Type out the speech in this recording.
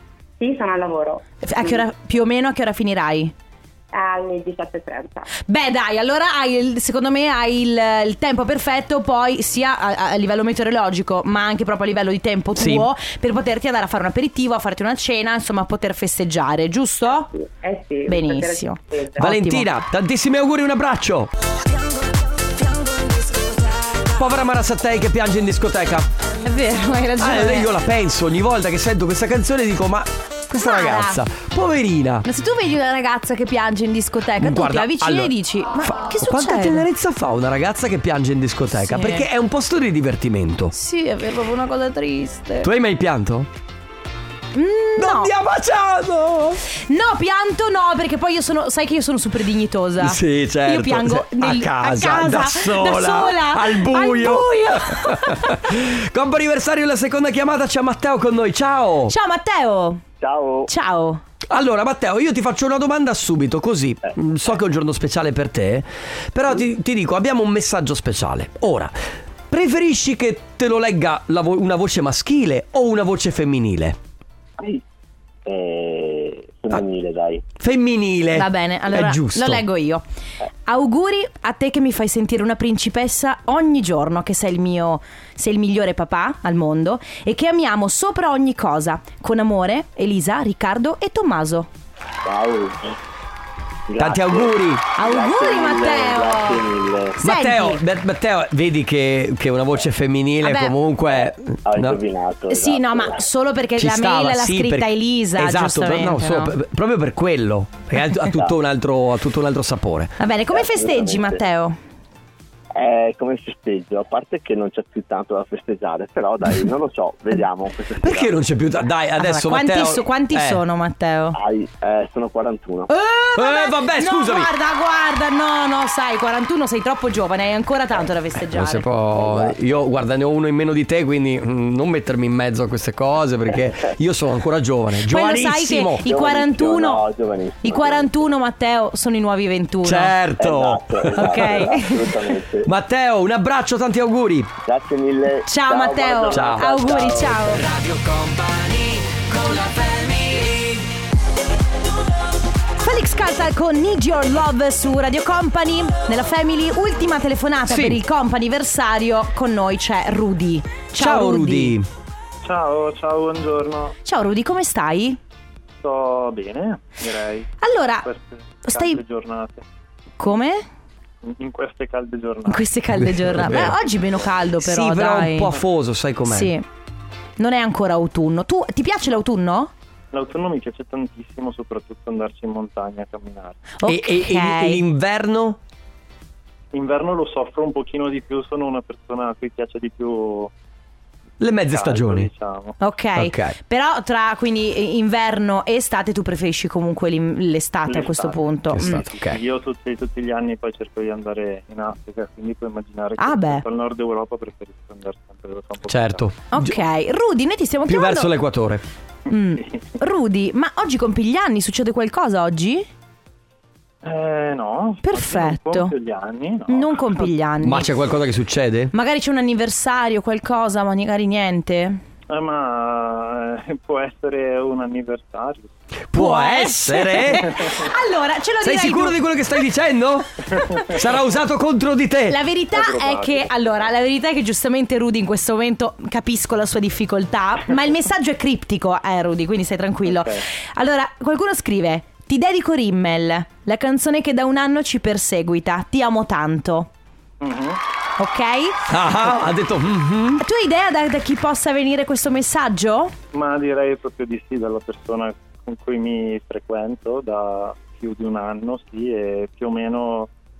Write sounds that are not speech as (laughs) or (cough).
Sì, sono al lavoro. A che ora, più o meno a che ora finirai? Alle 17.30. Beh dai, allora hai il- secondo me hai il, il tempo perfetto poi sia a, a livello meteorologico ma anche proprio a livello di tempo Sì. tuo per poterti andare a fare un aperitivo, a farti una cena, insomma poter festeggiare, giusto? Eh sì. Benissimo. stasera ci Ottimo. Valentina, tantissimi auguri, un abbraccio. Povera Mara Sattei che piange in discoteca. È vero, hai ragione. Ah, io la penso ogni volta che sento questa canzone dico ma questa Cara. ragazza, poverina. Ma se tu vedi una ragazza che piange in discoteca, tu ti Guarda, avvicini allora, e dici: Ma fa- che Quanta succede? tenerezza fa una ragazza che piange in discoteca? Sì. Perché è un posto di divertimento. Sì, è proprio una cosa triste. Tu hai mai pianto? Mm, Non no. mi ha baciato! No, pianto no, perché poi io sono. Sai che io sono super dignitosa. Sì, certo. Io piango Sì, a nel- casa, a casa da sola, al buio. Al buio. (laughs) Compa anniversario, la seconda chiamata. C'è Matteo con noi. Ciao. Ciao Matteo. Ciao. Ciao. Allora, Matteo, io ti faccio una domanda subito, così. Mm, So che è un giorno speciale per te, però ti, ti dico, abbiamo un messaggio speciale. Ora, preferisci che te lo legga la vo- una voce maschile o una voce femminile? Eh, femminile, dai. Femminile. Va bene, allora Eh, è giusto. lo leggo io. Auguri a te che mi fai sentire una principessa ogni giorno, che sei il mio, sei il migliore papà al mondo e che amiamo sopra ogni cosa. Con amore, Elisa, Riccardo e Tommaso. Ciao. Tanti Grazie. auguri. Auguri mille, Matteo! Grazie mille. Senti, Matteo, Be- Matteo, vedi che, che una voce femminile Vabbè. comunque... Avete no? combinato. Sì, no, ma solo perché Ci la stava, mail l'ha sì, scritta per- Elisa, Esatto, giustamente. no, solo no? per- proprio per quello. perché Ha, ha tutto un altro, ha tutto un altro sapore. Va bene, come festeggi Assolutamente. Matteo? Eh, come festeggio? A parte che non c'è più tanto da festeggiare, però dai, non lo so, vediamo. questa sera. Perché non c'è più... ta- Dai, Eh, adesso Allora, quanti, Matteo... so- quanti eh. sono Matteo? Dai, eh, sono 41. Eh, Eh, vabbè, No, scusami. guarda, guarda, no, no, sai, 41 sei troppo giovane, hai ancora tanto da festeggiare. Non si può- Io guarda, ne ho uno in meno di te, quindi mm, non mettermi in mezzo a queste cose (laughs) perché io sono ancora giovane, Poi lo sai giovanissimo. che i 41, No, giovanissimo. i 41 Matteo sono i nuovi 21. Certo. (laughs) Esatto, esatto, Ok. Assolutamente. Matteo, un abbraccio, tanti auguri. Grazie mille. Ciao, Matteo, buona giornata. auguri, ciao. Felix Calza con Need Your Love su Radio Company, nella Family, ultima telefonata Sì. per il comp'anniversario con noi c'è Rudy. Rudy. Ciao, ciao, buongiorno. Ciao Rudy, come stai? Sto bene, direi. Allora, In queste Ah, stai- calde giornate. come? In queste calde In giornate. queste calde giornate. Beh, oggi meno caldo però, sì, però dai. un po' afoso, sai com'è? Sì. Non è ancora autunno. Tu ti piace l'autunno? L'autunno mi piace tantissimo, soprattutto andarci in montagna a camminare. E- Ok. E, e- e l'inverno? L'inverno lo soffro un pochino di più, sono una persona a cui piace di più Le mezze caldo, stagioni. Diciamo. Ok. Ok. Però tra quindi eh, inverno e estate tu preferisci comunque l'im- l'estate a L'estate. questo punto. L'estate. Mm. Ok. Io tutti, tutti gli anni poi cerco di andare in Africa, quindi puoi immaginare che Ah, beh. al nord Europa preferisco andare sempre dove fa un po' più Certo. Ok, Rudy, noi ti stiamo Più chiamando. verso l'equatore. Mm. Rudy, ma oggi compi gli anni, succede qualcosa oggi? caldo. Eh no. Perfetto. Non compio gli anni. no. Non compi gli anni. Ma c'è qualcosa che succede? Magari c'è un anniversario, qualcosa, ma magari niente. Eh, ma eh, può essere un anniversario. Può essere? (laughs) allora, ce lo Sei direi sicuro tu. di quello che stai (laughs) dicendo? Sarà usato contro di te. La verità è che, allora, la verità è che giustamente Rudy in questo momento capisco la sua difficoltà, ma il messaggio è criptico, eh Rudy, quindi stai tranquillo. Allora, qualcuno scrive, ti dedico Rimmel, la canzone che da un anno ci perseguita, ti amo tanto. Mhm. Ok? Ah, ah, ha detto mhm. Tu hai idea da, da chi possa venire questo messaggio? Ma direi proprio di sì dalla persona con cui mi frequento da più di un anno, sì, e più o meno